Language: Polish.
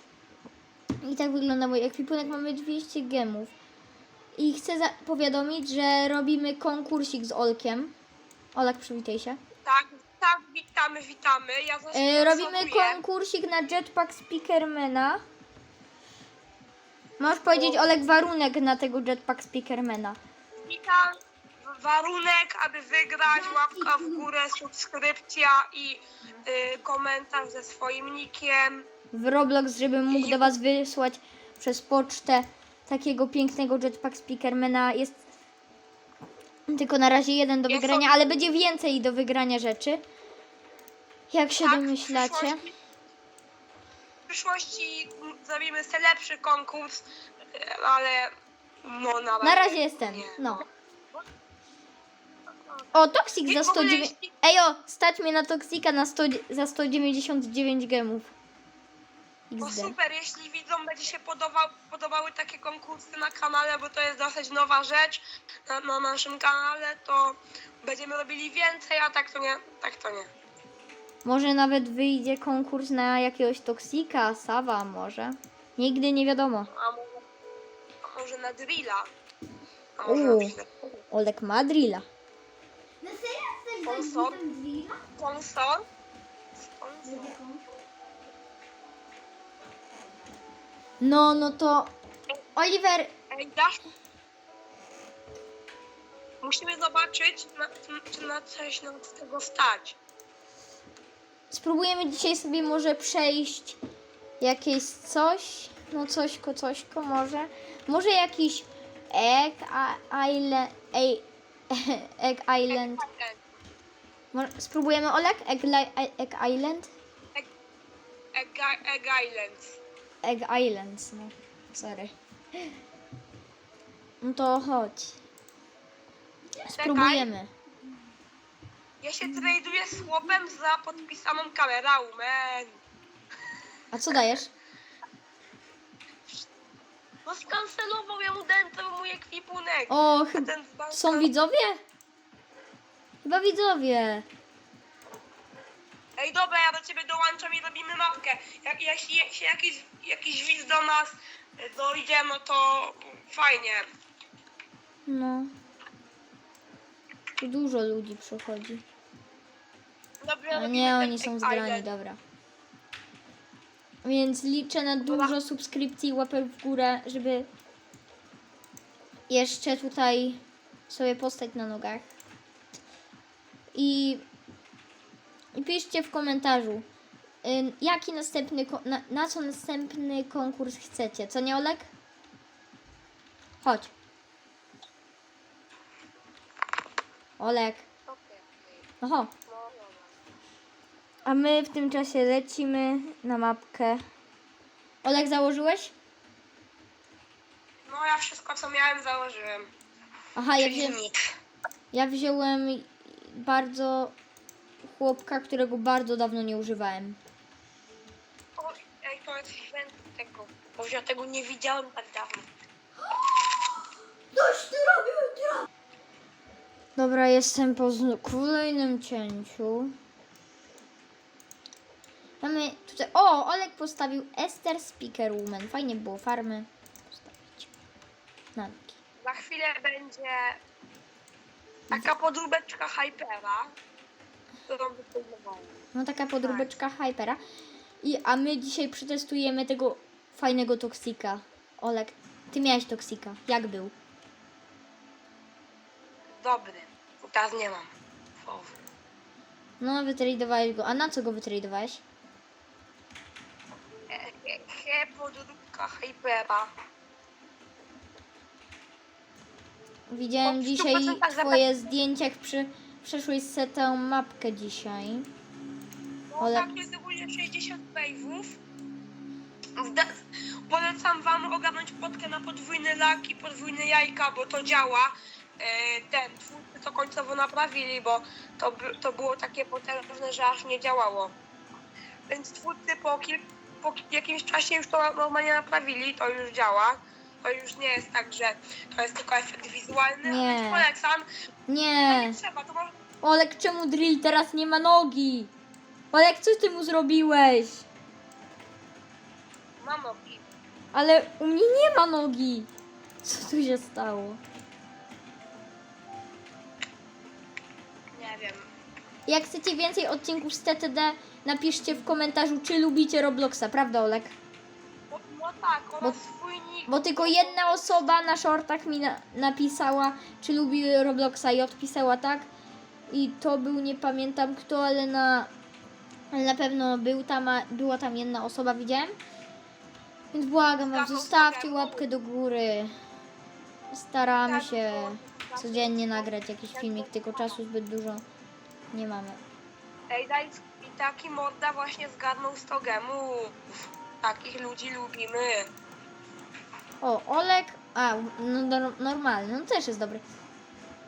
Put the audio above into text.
I tak wygląda mój ekwipunek, mamy 200 gemów. I chcę powiadomić, że robimy konkursik z Olkiem. Olek, przywitaj się. Witamy, witamy. Ja E, robimy konkursik na Jetpack Speakermana. Możesz powiedzieć Olek warunek na tego Jetpack Speakermana. Witam. Warunek, aby wygrać, łapka w górę, subskrypcja i y, komentarz ze swoim nickiem. W Roblox, żebym mógł do was wysłać przez pocztę takiego pięknego Jetpack Speakermana. Jest tylko na razie jeden do Jest wygrania, on- ale będzie więcej do wygrania rzeczy. Jak się Tak, w domyślacie. przyszłości- W przyszłości mm, zrobimy sobie lepszy konkurs, y, ale no na razie. Na razie jest ten. No. O, Toxic za w ogóle 109. jeśli- Ej, o, stać mnie na Toxika na 100, za 199 gemów. No XD. super, jeśli widzom będzie się podobał, podobały takie konkursy na kanale, bo to jest dosyć nowa rzecz na, na naszym kanale, to będziemy robili więcej, a tak to nie, tak to nie. Może nawet wyjdzie konkurs na jakiegoś Toxika, Sawa może. Nigdy nie wiadomo. A może, na drilla? A może Uuu. na przykład Olek Madrilla. No serio chcesz Sponsor? drilla? sponsor? Sponsor. No, no to... Oliver, Ej, dasz Musimy zobaczyć, na, czy na coś nam z tego stać. Spróbujemy dzisiaj sobie może przejść jakieś coś. No cośko, cośko może. Może jakiś Egg Island... Ej, Egg Island. Spróbujemy Olek? Egg, Egg Island? Egg, Egg Islands. Egg Islands, no. Sorry. No to chodź. Spróbujemy. Ja się traduję z chłopem za podpisaną kamerą, man. A co dajesz? No skancelował, ja mu mój ekwipunek. O, A chyba... ten Są widzowie? Chyba widzowie. Ej, dobra, ja do ciebie dołączam i robimy mapkę. Jak, jeśli się jakiś, jakiś widz do nas e, dojdzie, no to fajnie. No. Tu dużo ludzi przychodzi. Dobra, robimy nie, ten oni są Egg zgrani, Island. dobra. Więc liczę na dużo subskrypcji i łapek w górę, żeby jeszcze tutaj sobie postać na nogach. I, i piszcie w komentarzu, ym, jaki następny, ko- na, na co następny konkurs chcecie. Co nie, Olek? Chodź. Olek. Okej, Oho. A my w tym czasie lecimy na mapkę. Olek, założyłeś? No ja wszystko co miałem założyłem. Aha, ja, Czyli wzię... nic. ja wziąłem bardzo chłopka, którego bardzo dawno nie używałem. O, ej, to jest event tego. Bo ja tego nie widziałem tak dawno. Coś ty robił, Dobra, jestem po kolejnym cięciu. Mamy tutaj. O, Olek postawił Esther Speaker Woman. Fajnie było farmy postawić. Nawiki. Za chwilę będzie taka podróbeczka Hypera, którą wypróbowałem. No taka podróbeczka Hypera. I, a my dzisiaj przetestujemy tego fajnego toksika. Olek, ty miałeś toksika. Jak był? Dobry. Teraz nie mam. Fowy. No, wytradowałeś go. A na co go wytradowałeś? Podróbka Hypera. Widziałem dzisiaj 100% twoje zdjęcia, jak przy, przeszłeś sobie tę mapkę dzisiaj. No Ale- tak, jest ogólnie 60 wave'ów. Polecam wam ogarnąć podkę na podwójny lak i podwójne jajka, bo to działa. E, Ten, twórcy to końcowo naprawili, bo to, to było takie potężne, że aż nie działało. Więc twórcy po, kil- po jakimś czasie już to normalnie naprawili, to już działa. To już nie jest tak, że to jest tylko efekt wizualny. Nie. ale Polecam. Nie. Nie trzeba, to może... Olek, czemu drill teraz nie ma nogi? Olek, co ty mu zrobiłeś? Mam nogi. Ale u mnie nie ma nogi. Co tu się stało? Nie wiem. Jak chcecie więcej odcinków z TTD, napiszcie w komentarzu, czy lubicie Robloxa, prawda Olek? Bo, no tak, Bo- oraz swój nick. Bo tylko jedna osoba na shortach mi na, napisała, czy lubi Robloxa i odpisała tak. I to był, nie pamiętam kto, ale na, ale na pewno był tam, a- była tam jedna osoba, widziałem. Więc błagam was, zostawcie łapkę do góry. Staramy się codziennie nagrać jakiś filmik, tylko czasu zbyt dużo nie mamy. Ej, daj taki morda właśnie zgarnął 100 gemów. Takich ludzi lubimy. O, Olek, a, no, nor- normalny, no też jest dobry.